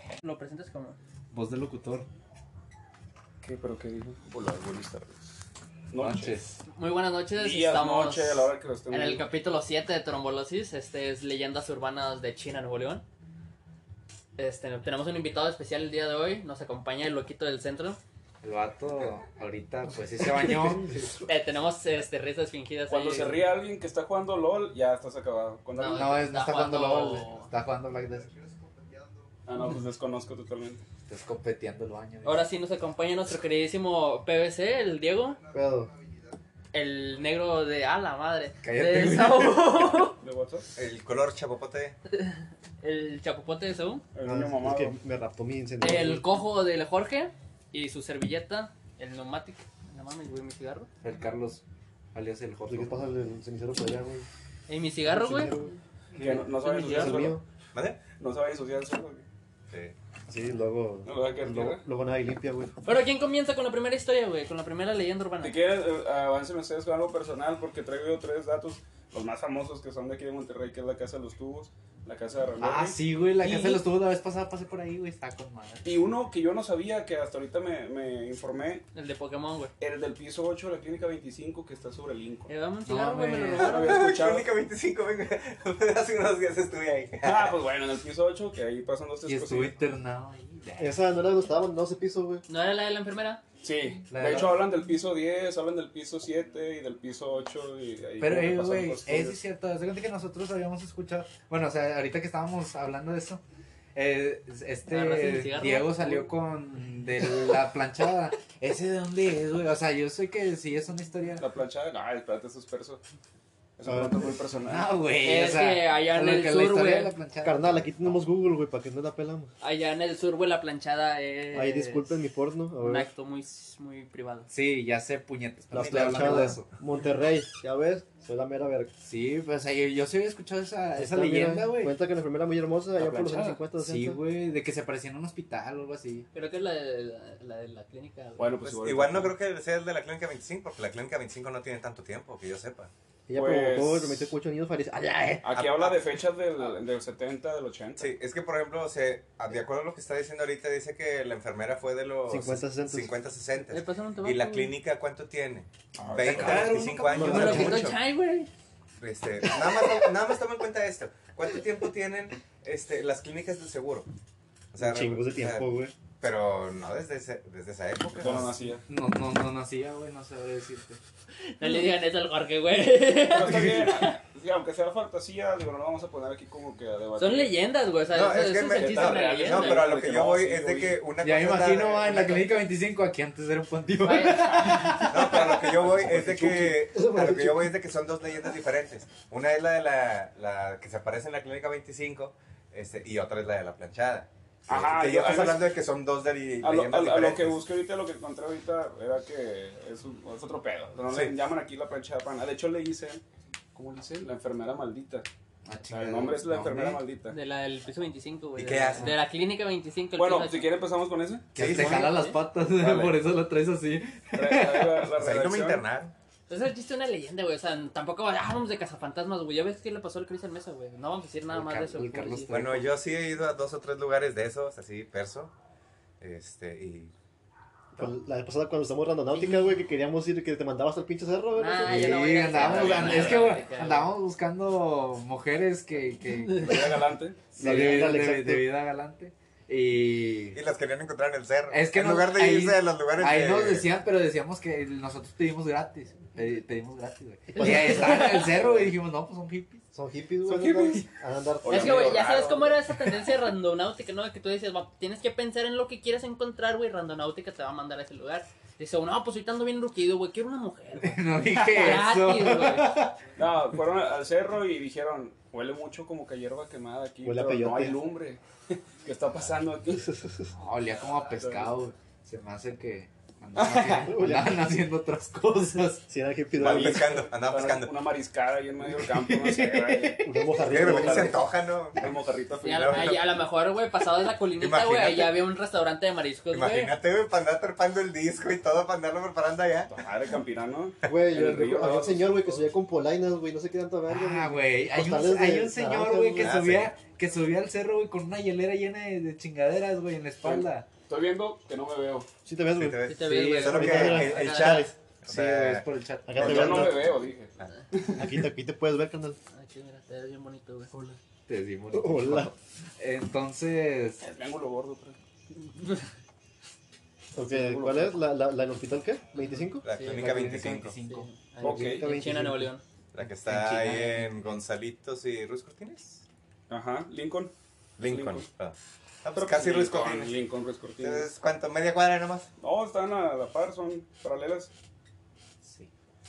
Lo presentas como. Voz de locutor. ¿Qué, pero qué dijo? Hola, buenas tardes. Noches. Noches. Muy buenas noches. Días, Estamos noche, a la hora que lo estén en el viendo. capítulo 7 de Trombolosis. Este es Leyendas Urbanas de China, Nuevo León. Este, tenemos un invitado especial el día de hoy. Nos acompaña el loquito del centro. El vato ahorita pues sí se bañó. Eh, tenemos este, risas fingidas. Cuando ahí. se ríe alguien que está jugando LOL, ya estás acabado. Cuando No, alguien- No, es, no Está está jugando jugando- LOL, está jugando Black Desert. Ah, no, pues desconozco totalmente. Estás competiendo el baño. güey. Ahora sí nos acompaña nuestro queridísimo PVC, el Diego. ¿Qué pedo? El negro de. ¡Ah, la madre! Cállate, de güey. Saúl. ¿De WhatsApp? El color chapopote. El chapopote de Saúl. El Ah, niño es mamado. que me raptó mi encendedor. El cojo del Jorge. Y su servilleta. El neumático. No mames, güey, mi cigarro. El Carlos, alias el Pues, ¿Qué Joto. Ah, pasa el cenicero por allá, güey? ¿Y mi cigarro, güey? Cenicero, Que no, no se vaya a ¿Es ensuciar el solo. mío? ¿Vale? No se vaya a ensuciar solo. güey. Sí. Sí, luego. No lo va a quedar Luego, tierra. luego nadie limpia, güey. Pero ¿quién comienza con la primera historia, güey? Con la primera leyenda urbana. Si quieren, eh, avancen ustedes con algo personal porque traigo yo tres datos, los más famosos que son de aquí de Monterrey, que es la Casa de los Tubos, la Casa de Ramón. Ah, sí, güey, la Y- que se los tuvo la vez pasada, pasé por ahí, güey, está con madre. Y uno que yo no sabía, que hasta ahorita me, me informé, El de Pokémon, güey. el del piso 8 de la Clínica 25 que está sobre el Eh, Lincoln. dame un cigarro, güey, me lo mames. Ya lo robaron. había escuchado. Crónica 25, venga. Hace unos días estuve ahí. Ah, pues bueno, en el piso 8, que ahí pasan dos, Y tres estuve cosas. internado ahí. Esa no era donde estaba, no se piso, güey. ¿No era la de la enfermera? Sí, La de de hecho la- hablan del piso 10, hablan del piso 7 y del piso 8 y ahí Pero, como que eh, pasaron güey, cosas es turbias. cierto, es cuenta que nosotros habíamos escuchado, bueno, o sea, ahorita que estábamos hablando de eso, eh, Ahora sí, el este cigarro. Diego salió con de la planchada. ¿Ese de dónde es, güey? O sea, yo sé que sí es una historia. La planchada, no, espérate, eso es perso. Es un Ah. dato muy personal. No, güey, Es o sea, que allá en lo el que la sur, historia güey. de la planchada- Carnal, aquí tenemos Google, güey, para que no la pelamos. Allá en el sur, güey, la planchada es... Eh, Ahí disculpen mi porno. A Un ver. acto muy, muy privado. Sí, ya sé, puñetas. La no estoy hablando de planchada. eso. Monterrey, ya ves, soy la mera verga. Sí, pues, o sea, yo, yo sí había escuchado esa, esa Esta, mira, leyenda, güey. Cuenta que la enfermera muy hermosa, La allá por los planchada. años 50, 60. Sí, güey, de que se aparecía en un hospital o algo así. Creo que es la de la, la de la clínica. güey. Bueno, pues, Pues, igual no creo que sea el de la Clínica 25, porque la Clínica 25 no tiene tanto tiempo, que yo sepa. Ella Pues- provocó y le metió cuatro niños felices. ¡Ala, eh! Aquí Ah, habla ah, de fechas del, del 70, del 80. Sí, es que por ejemplo, o sea, de acuerdo a lo que está diciendo ahorita, dice que la enfermera fue de los 50, 60. 50, 60. Eh, pásame un tabaco, pues, ¿Y la güey. clínica cuánto tiene? Ah, 20, claro, 25 nunca años. Me lo mucho. quitó el chai, güey. Este, nada, más, nada más toma en cuenta esto. ¿Cuánto tiempo tienen este, las clínicas del seguro? O Chingos de o sea, tiempo, güey. Pero no desde, ese- desde esa época. Yo no nacía. No, no, no nacía, güey, no sabría decirte. No le digan eso al Jorge, güey. Pero está bien, sí, aunque sea fantasía, digo, no lo vamos a poner aquí como que a debatir. Son leyendas, güey. O sea, No, eso, es que eso me- es el chiste no, de la real, leyenda. No, pero a lo que yo voy Sí, es de yo que una Ya me cosa es la- imagino, va, en la una- clínica Ah, 25, aquí antes era un panteón. Ay, No, pero a lo que yo voy es de que a lo que yo voy es de que son dos leyendas diferentes. Una es la de la, la que se aparece en la clínica 25 este, y otra es la de la planchada. Ajá, que yo- ya estás a ver, hablando de que son dos de li- A lo, a leyendas lo- a lo diferentes. que busqué ahorita, lo que encontré ahorita, era que es, un- es otro pedo. No le Sí. llaman aquí la plancha de pana. De hecho, le dicen, ¿cómo le dicen? La enfermera maldita. Ah, O sea, el chingada, nombre es la ¿dónde? ¿eh? enfermera maldita. De la del piso 25, güey. ¿Y de qué la- hace? De la clínica 25. el Bueno, piso si ocho. quieren empezamos con ese. Que Sí, te sí. jala las patas, ¿eh? Vale. por eso la traes así. Trae- trae la- la O sea, Pues ahí no me redacción. internaron. Es el chiste de una leyenda, güey. O sea, tampoco ah, vamos de cazafantasmas, güey. Ya ves qué le pasó al Cristian Mesa, güey. No vamos a decir nada El más Car- de eso. el güey. Carlos Sí. Trejo. Bueno, yo sí he ido a dos o tres lugares de esos, así, perso. Este, y. Pues, la vez pasada cuando estamos randonáutica, güey, que queríamos ir, que te mandabas al pinche cerro, güey. Ah, Sí. yo no voy Sí, a- andábamos, no, no, es que no, güey, no, no. andábamos buscando mujeres que, que de, Era galante. La vida, vida, la de, exacto. de vida galante. Y Y las querían encontrar en el cerro. Es que en no- lugar de ahí- irse a los lugares ahí de- nos decían, pero decíamos que nosotros pedimos gratis. pedi- pedimos gratis, güey. Y ahí estaba en el cerro y dijimos, no, pues son hippies. Son hippies, güey. Son hippies. ¿no? A andar Oye, es que, güey, amigo, ya sabes raro, cómo era esa tendencia randonáutica, ¿no? Que tú dices, va, tienes que pensar en lo que quieres encontrar, güey. Randonáutica te va a mandar a ese lugar. Dice, uno, no, pues ahorita ando bien ruquido, güey. Quiero una mujer, güey. No dije eso. Gratis, güey. No, fueron al cerro y dijeron, huele mucho como que a hierba quemada aquí, Huele a pero no peyote". hay lumbre. ¿Qué está pasando aquí? Olía como a pescado, güey. Se me hace que. Andaban haciendo, andaban haciendo otras cosas. Si era hippie, Andaba era Vale. pescando, andaba pescando. Una mariscada ahí en medio del campo, no sé. güey. una Y de repente se mojarrita. antoja, ¿no? Pues, Una mojarrita Y fría. a, la- ay, a lo mejor, güey, pasado de la colinita, güey, Imagínate. ahí había un restaurante de mariscos, güey. Imagínate, güey, para andar trepando el disco y todo, para andarlo preparando allá. Tu madre campirano. Güey, yo En el río, había ¿no? un señor, güey, que subía con polainas, güey, no sé qué tanta verga. Ah, güey. Hay Costales un, hay de un señor, naranja, güey, que güey. Ah, subía, que subía al cerro, güey, con una hielera llena de, de chingaderas, güey, en la espalda. Estoy viendo que no me veo. Sí te ves, Sí, güey. te ves. Sí te ves, Sí, güey. Solo que Ahorita el, era- el acá. chat. o Sí, sea, güey, es por el chat. Acá te Yo ves, no me ¿no? veo, dije. aquí, te- aquí te puedes ver, carnal. Ay, chido, mira, Ah, te ves bien bonito, güey. Te dimos. Hola. Entonces, El triángulo gordo, creo. Ok, ¿cuál es? ¿La, la, la del hospital qué? ¿25? La Sí, clínica la 25. Sí. 25. Ahí, Ok. En China, Nuevo León. La que En está China. ahí en Gonzalitos y Ruiz Cortines. Ajá, Lincoln. Lincoln. Lincoln. perdón. Ah, pues casi Ruiz Lincoln, Cortines. Lincoln, Ruiz Cortines. Entonces, ¿cuánto? ¿Media cuadra nomás? No, están a la par, son paralelas. Sí.